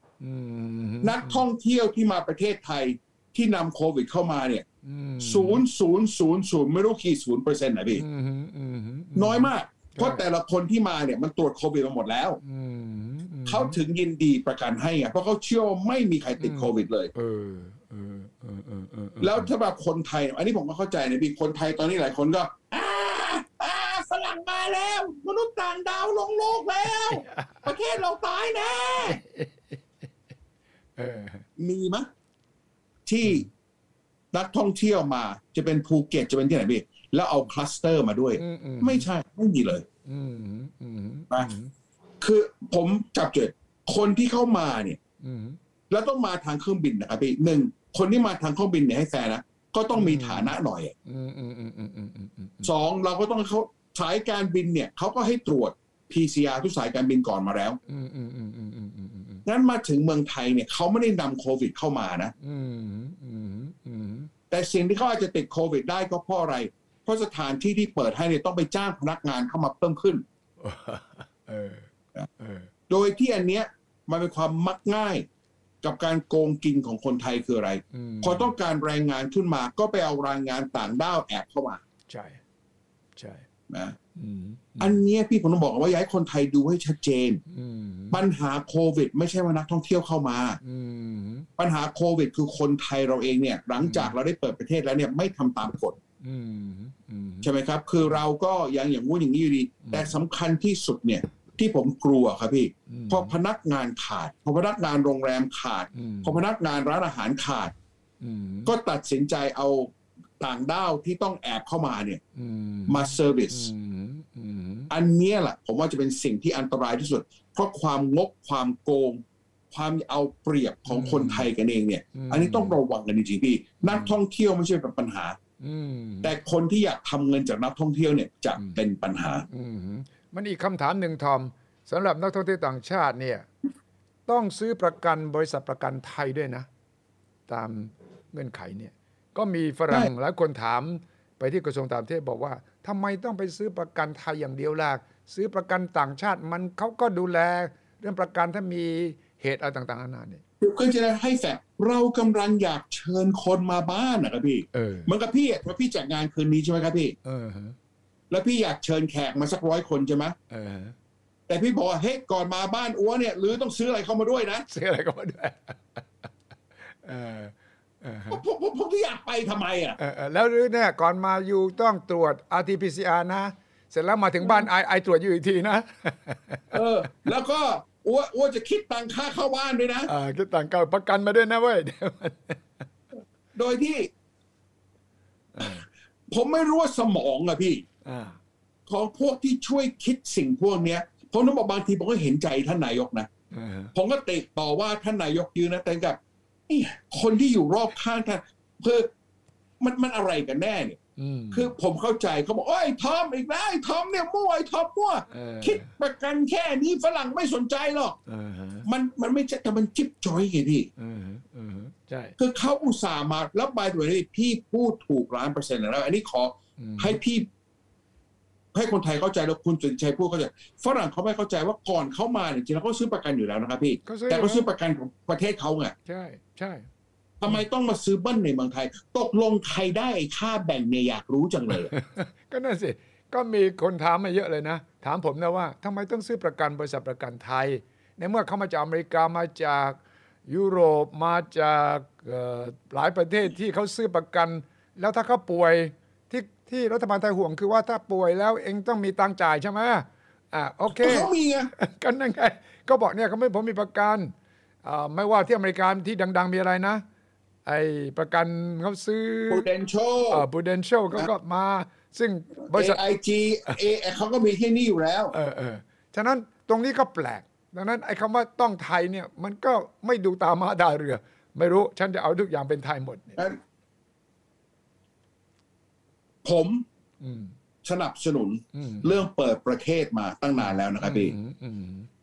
อืม นักท่องเที่ยวที่มาประเทศไทยที่นำโควิดเข้ามาเนี่ย อืม ศูนย์ศูนย์ศูนย์ศูนย์ไม่รู้กี่ศูนย์เปอร์เซ็นต์นะพี่ อืมอืม น้อยมาก เพราะแต่ละคนที่มาเนี่ยมันตรวจโควิดมาหมดแล้ว อืมอืม เขาถึงยินดีประกันให้ไงเพราะเขาเชื่อว่าไม่มีใครติดโควิดเลย เออเออเออเออเออเออ แล้วสำหรับคนไทย อันนี้ผมก็เข้าใจนะพี่คนไทยตอนนี้หลายคนก็อาอาฝรั่งมาแล้ว มนุษย์ต่างดาวลงโลกแล้ว ประเทศเราตายแน่ เออ มีมะที่นักท่องเที่ยวมา จะเป็นภูเก็ตจะเป็นที่ไหนพี่แล้วเอาคลัสเตอร์มาด้วย อืมอืม ไม่ใช่ไม่มีเลย อืมอืม นะ คือผมจับจุดคนที่เข้ามาเนี่ย อืม แล้วต้องมาทางเครื่องบินนะครับพี่หนึ่งคนที่มาทางเครื่องบินเนี่ยให้แฟร์นะก็ต้องมีฐานะหน่อยอะ อืมอืมอืมอืมอืมอืมอืม สองเราก็ต้องเขาสายการบินเนี่ยเขาก็ให้ตรวจ PCR ทุกสายการบินก่อนมาแล้ว อืมอืมอืมอืมอืมอืมอืมอืม งั้นมาถึงเมืองไทยเนี่ยเขาไม่ได้นำโควิดเข้ามานะ อืมอืมอืม แต่สิ่งที่เขาอาจจะติดโควิดได้ก็เพราะอะไร เพราะสถานที่ที่เปิดให้เนี่ยต้องไปจ้างพนักงานเข้ามาเพิ่มขึ้น เออเออ โดยที่อันเนี้ยมันเป็นความมักง่ายกับการโกงกินของคนไทยคืออะไร ม พอต้องการแรงงานขึ้นมา ก็ไปเอาแรงงานต่างด้าวแอบเข้ามา ใช่ใช่ นะ อืม อันเนี้ยพี่ผมต้องบอกว่าอยากให้คนไทยดูให้ชัดเจน อืม ปัญหาโควิด ไม่ใช่ว่านักท่องเที่ยวเข้ามา อืม ปัญหาโควิด คือคนไทยเราเองเนี่ยหลังจากเราได้เปิดประเทศแล้วเนี่ยไม่ทำตามกฎ อืมอืม ใช่ไหมครับ คือเราก็ยังอย่างงู้นอย่างนี้อยู่ดี แต่สำคัญที่สุดเนี่ยที่ผมกลัวครับพี่พอพนักงานขาดพอพนักงานโรงแรมขาด อืม พอพนักงานร้านอาหารขาด อืม ก็ตัดสินใจเอาต่างด้าวที่ต้องแอบเข้ามาเนี่ย อืม มาเซอร์วิส อืมอืม อันเนี้ยแหละผมว่าจะเป็นสิ่งที่อันตรายที่สุด เพราะความงกความโกง ความเอาเปรียบของคนไทยกันเองเนี่ย อันนี้ต้องระวังกันจริงๆพี่นักท่องเที่ยวไม่ใช่เป็นปัญหา อืม แต่คนที่อยากทำเงินจากนักท่องเที่ยวเนี่ยจะเป็นปัญหา อืมมันอีกคำถามหนึ่งทอมสำหรับนักท่องเที่ยวต่างชาติเนี่ย ต้องซื้อประกันบริษัทประกันไทยด้วยนะ ตามเงื่อนไขเนี่ย ก็มีฝรั่ง ใช่ หลายคนถามไปที่กระทรวงต่างประเทศบอกว่าทำไมต้องไปซื้อประกันไทยอย่างเดียวล่ะซื้อประกันต่างชาติมันเขาก็ดูแล เรื่องประกันถ้ามีเหตุอะไรต่างๆนานาเนี่ย ก็จะได้ให้แฝงเรากำลังอยากเชิญคนมาบ้านนะครับพี่ เออ เหมือนกับพี่อะถ้าพี่จัดงานคืนนี้ใช่ไหมครับพี่ เออฮะ แล้วพี่อยากเชิญแขกมาสักร้อยคนใช่ไหม เออฮะ แต่พี่บอกว่าเฮ้ยก่อนมาบ้านอัวเนี่ยหรือต้องซื้ออะไรเข้ามาด้วยนะ ซื้ออะไรก็มาด้วยเออเออฮะ ผมผมผมผมจะอยากไปทำไมอ่ะ เออเออแล้วหรือเนี่ยก่อนมาอยู่ต้องตรวจ RT-PCR นะ เสร็จแล้วมาถึงบ้านไอไอตรวจอยู่อีกที นะ เออแล้วก็อ้วอ้วจะคิดตังค่าเข้าบ้านด้วยนะ เออคิดต่างกันประกันมาด้วยนะเว้ยเดี๋ยวมัน โดยที่ ผมไม่รู้ว่าสมองอะพี่ อ่า ของพวกที่ช่วยคิดสิ่งพวกเนี้ยผมต้องบอกบางทีผมก็เห็นใจท่านนายกนะ เออ ผมก็ติดต่อว่าท่านนายกยืนนะแต่กับเนี่ยคนที่อยู่รอบข้างท่านเพื่อมันมันอะไรกันแน่เนี่ย อืม คือผมเข้าใจเขาบอกโอ้ยทอมอีกแล้วไอ้ทอมเนี่ยมั่วไอ้ทอมมั่ว เออ คิดประกันแค่นี้ฝรั่งไม่สนใจหรอก เออฮะ มันมันไม่ใช่แต่มันจิ๊บจอยไงพี่ เออฮะเออฮะใช่ คือเขาอุตส่าห์มาแล้วบายตัวนี้พี่พูดถูกร้านเปอร์เซ็นต์แล้ว อันนี้ขอ อืม ให้พี่ ให้คนไทยเข้าใจแล้วคุณสุนชัยพูดเข้าใจฝรั่งเขาไม่เข้าใจว่าก่อนเข้ามาเนี่ยจริงๆแล้วเขาซื้อประกันอยู่แล้วนะครับพี่ ก็ซื้อ แต่เขาซื้อประกันของประเทศเขาไง ใช่ใช่ ทำไมต้องมาซื้อเบิ้ลในเมืองไทย ตกลงใครได้ไอ้ค่าแบ่งเนี่ยอยากรู้จังเลย ก็นั่นสิก็มีคนถามมาเยอะเลยนะ ถามผมนะว่าทำไมต้องซื้อประกันบริษัทประกันไทย ในเมื่อเขามาจากอเมริกามาจากยุโรปมาจากเอ่อหลายประเทศที่เขาซื้อประกัน แล้วถ้าเขาป่วยที่ที่รัฐบาลไทยห่วงคือว่าถ้าป่วยแล้วเองต้องมีตังค์จ่ายใช่ไหมอ่าโอเค ก็เขามีไง กันนั่นไงก็บอกเนี่ยเขาไม่ผมมีประกันอ่าไม่ว่าที่อเมริกาที่ดัง ๆ มีอะไรนะ ไอประกันเขาซื้อ โปรเดนโช เอ่อ Prudential เขาก็มา ซึ่งบริษัท AIG เอเขาก็มีที่นี่อยู่แล้ว เออเออฉะนั้นตรงนี้ก็แปลก ดังนั้นไอ้คำว่าต้องไทยเนี่ย มันก็ไม่ดูตามาดาเรือ ไม่รู้ ฉันจะเอาทุกอย่างเป็นไทยหมดเนี่ย ผม อืม สนับสนุน อืม เรื่องเปิดประเทศมาตั้งนานแล้วนะครับพี่ อืมอืม